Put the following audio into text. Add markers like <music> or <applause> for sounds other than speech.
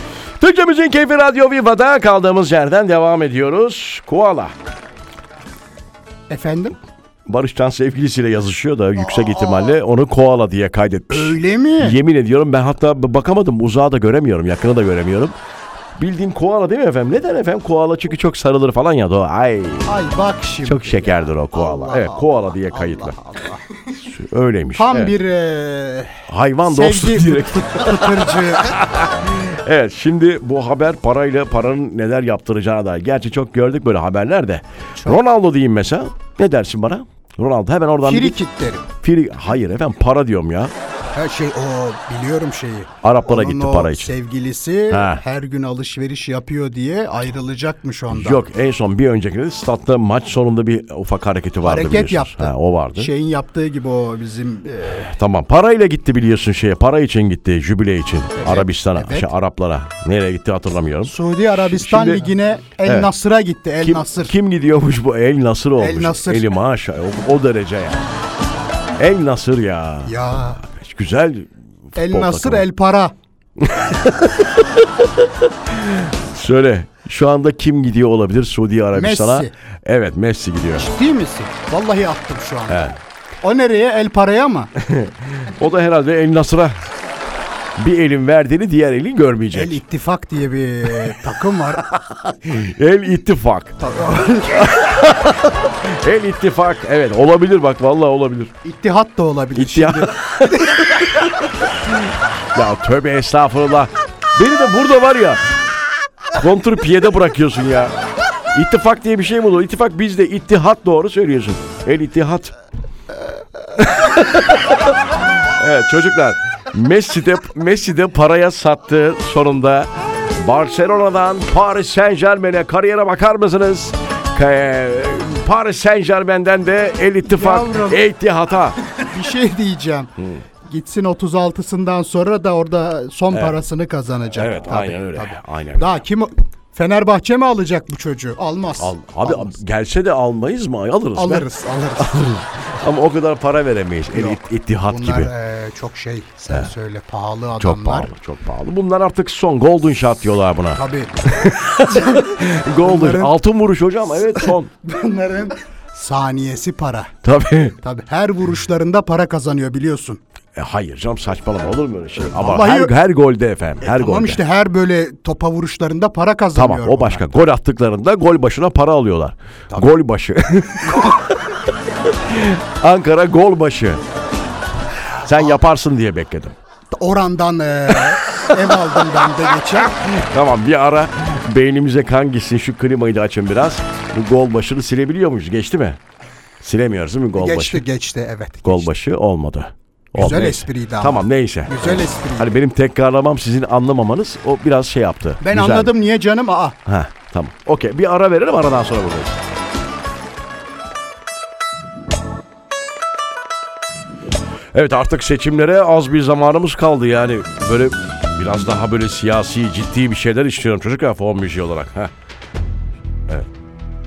Türkçemizin Keyfi Radyo Viva'da kaldığımız yerden devam ediyoruz. Koala. Efendim? Barış Can sevgilisiyle yazışıyor da yüksek ihtimalle onu koala diye kaydetmiş. Öyle mi? Yemin ediyorum ben hatta b- bakamadım uzağa da göremiyorum yakını da göremiyorum. Bildiğin koala değil mi efendim? Neden efendim koala çünkü çok sarılır falan ya da o. Ay Ay bak şimdi. çok şey- şekerdir o koala. Allah evet koala diye kayıtlı. Öyleymiş. Tam evet. bir eee, hayvan <laughs> dostu sevgi direkt. <laughs> fıtırcı. Evet şimdi bu haber parayla paranın neler yaptıracağına dair. Gerçi çok gördük böyle haberlerde. Ronaldo diyeyim mesela. Ne dersin bana? Ronaldo hemen oradan bir- Frikit derim. Firi- Hayır efendim para diyorum ya. Her şey o biliyorum şeyi. Araplara Onun gitti o para için. Sevgilisi Ha. her gün alışveriş yapıyor diye ayrılacakmış ondan. Yok en son bir öncekinde statta maç sonunda bir ufak hareketi vardı Hareket biliyorsunuz. yaptı. Şey- Ha, o vardı. Şeyin yaptığı gibi o bizim e, eee, Tamam parayla gitti biliyorsun şeye. Para için gitti jübile için. Arabistan'a, evet. şey, Araplara. Nereye gitti hatırlamıyorum. Suudi Arabistan Şimdi- Ligi'ne El Evet. Nasır'a gitti. El Kim, Nasır. kim gidiyormuş bu? El Nasır olmuş. Nasır. Eli maşa. O, o derece yani. El Nasır ya. Ya Güzel. El futbol Nasır takımı. El Para. Söyle. Şu anda kim gidiyor olabilir Suudi Arabistan'a? Messi. Evet Messi gidiyor. Ciddi misin? Vallahi attım şu an. Evet. O nereye? El <laughs> Para'ya mı? O da herhalde El Nasır'a bir elin verdiğini diğer elin görmeyecek. El İttifak diye bir <laughs> takım var. El ittifak. <laughs> El ittifak. Evet olabilir bak vallahi olabilir. İttihat da olabilir. İttiha- ya tövbe estağfurullah. Beni de burada var ya. Kontur piyede bırakıyorsun ya. İttifak diye bir şey mi olur? İttifak bizde ittihat doğru söylüyorsun. El ittihat. <laughs> evet çocuklar. Messi de, Messi de paraya sattı sonunda. Barcelona'dan Paris Saint Germain'e kariyere bakar mısınız? Ka- e, Paris Saint Germain'den de El İttifak, Yavrum. İttihat'a. Bir şey diyeceğim. Gitsin 36'sından sonra da orada son parasını kazanacak. Evet, Tabii, aynen öyle. tabii. Aynen. Daha kim Fenerbahçe mi alacak bu çocuğu? Almaz. Al, abi Almaz. gelse de almayız mı? Alırız. alırız, alırız. Ama o kadar para veremeyiz. El it- ittihat Bunlar gibi. eee, çok şey sen söyle pahalı adamlar. Çok pahalı, çok pahalı. Bunlar artık son golden shot diyorlar buna. Tabii. <laughs> golden bunların- altın vuruş hocam. Evet <laughs> son. Bunların saniyesi para. Tabii. Tabii her vuruşlarında para kazanıyor biliyorsun. E, hayır canım saçmalama olur mu öyle şey? Ama Vallahi- E, her, her golde efendim. Her Tamam golde. işte her böyle topa vuruşlarında para kazanıyor. Tamam o başka. Gol attıklarında gol başına para alıyorlar. Gol <laughs> başı. Ankara gol başı. Sen yaparsın diye bekledim. Orandan eee ev aldım ben de geçen. Tamam bir ara beynimize kan gitsin şu klimayı da açın biraz. Bu gol başını silebiliyor muyuz? Geçti mi? Silemiyoruz değil mi gol geçti başı? geçti evet. Gol geçti. başı olmadı. Güzel neyse. espriydi ama. Tamam neyse. Güzel espri. Hani benim tekrarlamam sizin anlamamanız o biraz şey yaptı. ben Güzel. anladım niye canım? Aa Ha tamam. Okey bir ara verelim aradan sonra buradayız. Evet artık seçimlere az bir zamanımız kaldı yani böyle biraz daha böyle siyasi ciddi bir şeyler istiyorum çocuklar fon müziği olarak. Heh. Evet.